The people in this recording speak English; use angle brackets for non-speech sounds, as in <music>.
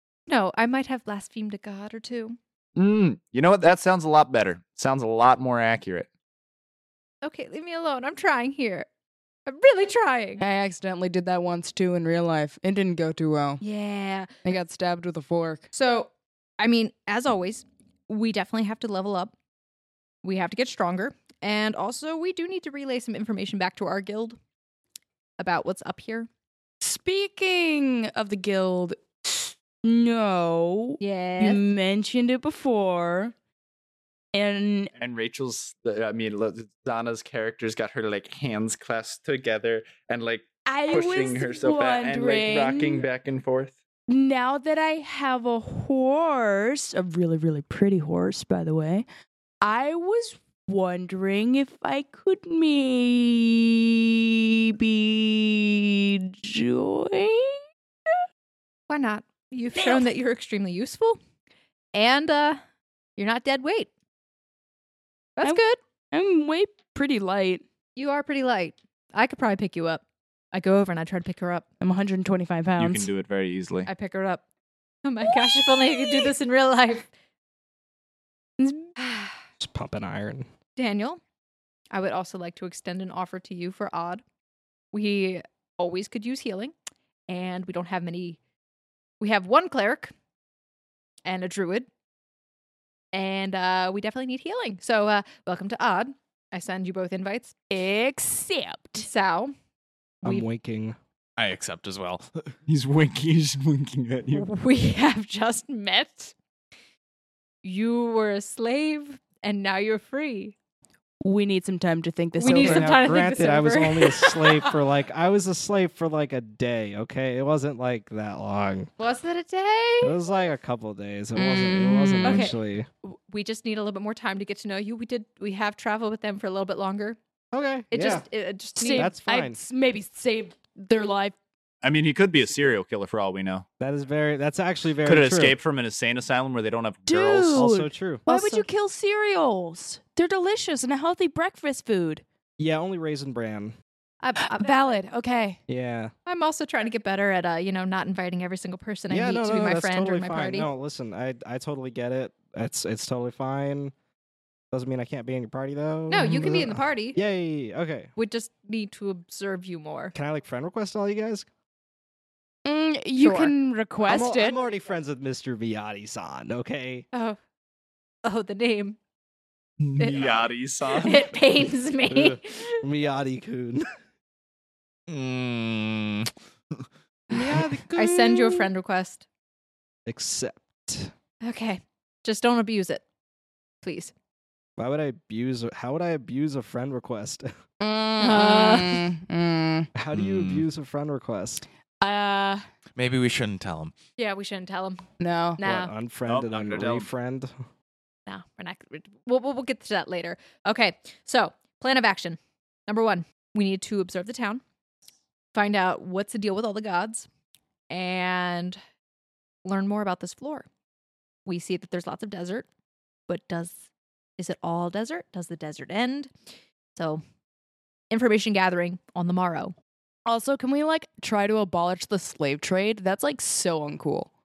no, I might have blasphemed a god or two. Mm, you know what? That sounds a lot better. Sounds a lot more accurate. Okay, leave me alone. I'm trying here. I'm really trying. I accidentally did that once too in real life. It didn't go too well. Yeah. I got stabbed with a fork. So, I mean, as always, we definitely have to level up. We have to get stronger. And also, we do need to relay some information back to our guild about what's up here. Speaking of the guild, no, you Yeah. mentioned it before, and And Rachel's, I mean, Donna's character's got her like hands clasped together and like I was wondering. back and forth. now that I have a horse, a really, really pretty horse, by the way, I was wondering if I could maybe join. Why not? You've shown that you're extremely useful and uh, you're not dead weight. That's I'm- good. I'm way pretty light. You are pretty light. I could probably pick you up. I go over and I try to pick her up. I'm 125 pounds. You can do it very easily. I pick her up. Oh my <sighs> gosh, if only I could do this in real life. Just pumping iron. Daniel, I would also like to extend an offer to you for Odd. We always could use healing, and we don't have many. We have one cleric and a druid, and uh, we definitely need healing. So, uh, welcome to Odd. I send you both invites. Except Sal, I'm <laughs> we winking. I accept as well. He's winking. He's winking at we have just met. You were a slave, and now you're free. we need some time to think this We over. need some Now, time to think granted, this I was over. <laughs> only a slave for like I was a slave for like a day. Okay, it wasn't like that long. Was that a It day? was like a couple days. It wasn't. It wasn't Mm. Okay. actually. We just need a little bit more time to get to know you. We did. We have traveled with them for a little bit longer. Okay. It yeah. just. It it just. Save- need- That's I fine. s- maybe saved their life. I mean, he could be a serial killer for all we know. that is very. That's actually very. Could have true. escaped from an insane asylum where they don't have Dude. girls. Also true. Why would Also- you kill cereals? They're delicious and a healthy breakfast food. Yeah, only raisin bran. I, Uh, I, Valid. Okay. Yeah. I'm also trying to get better at, uh, you know, not inviting every single person I yeah. meet no, to no, be no, my that's friend totally or my fine. party. No, listen, I I totally get it. It's it's totally fine. Doesn't mean I can't be in your party though. No, you can be <laughs> in Uh, the party. Yay. Okay. We just need to observe you more. Can I like friend request all you guys? Mm, you Sure. can I'm, request al- it. <laughs> I'm already friends with Mr. Miyati-san. <laughs> Okay. Oh, oh, the name. It- Yachty Um, son. It pains <laughs> me. <laughs> Miyati-kun. Mm. I send you a friend request. Except, Okay, just don't abuse it, please. why would I abuse? How would I abuse a friend request? <laughs> Mm, mm, How do you Hmm. abuse a friend request? mm. Uh, Maybe we shouldn't tell him. Yeah, we shouldn't tell him. no. No, What, unfriend Nope, not and then gonna tell 'em. refriend? no, we're not. we- We'll, we'll, we'll get to that later. Okay, so plan of action. Number one, we need to observe the town, find out what's the deal with all the gods, and learn more about this floor. We see that there's lots of desert, but does is it all desert? Does the desert end? So, information gathering on the morrow. Also, can we like try to abolish the slave trade? That's like so uncool.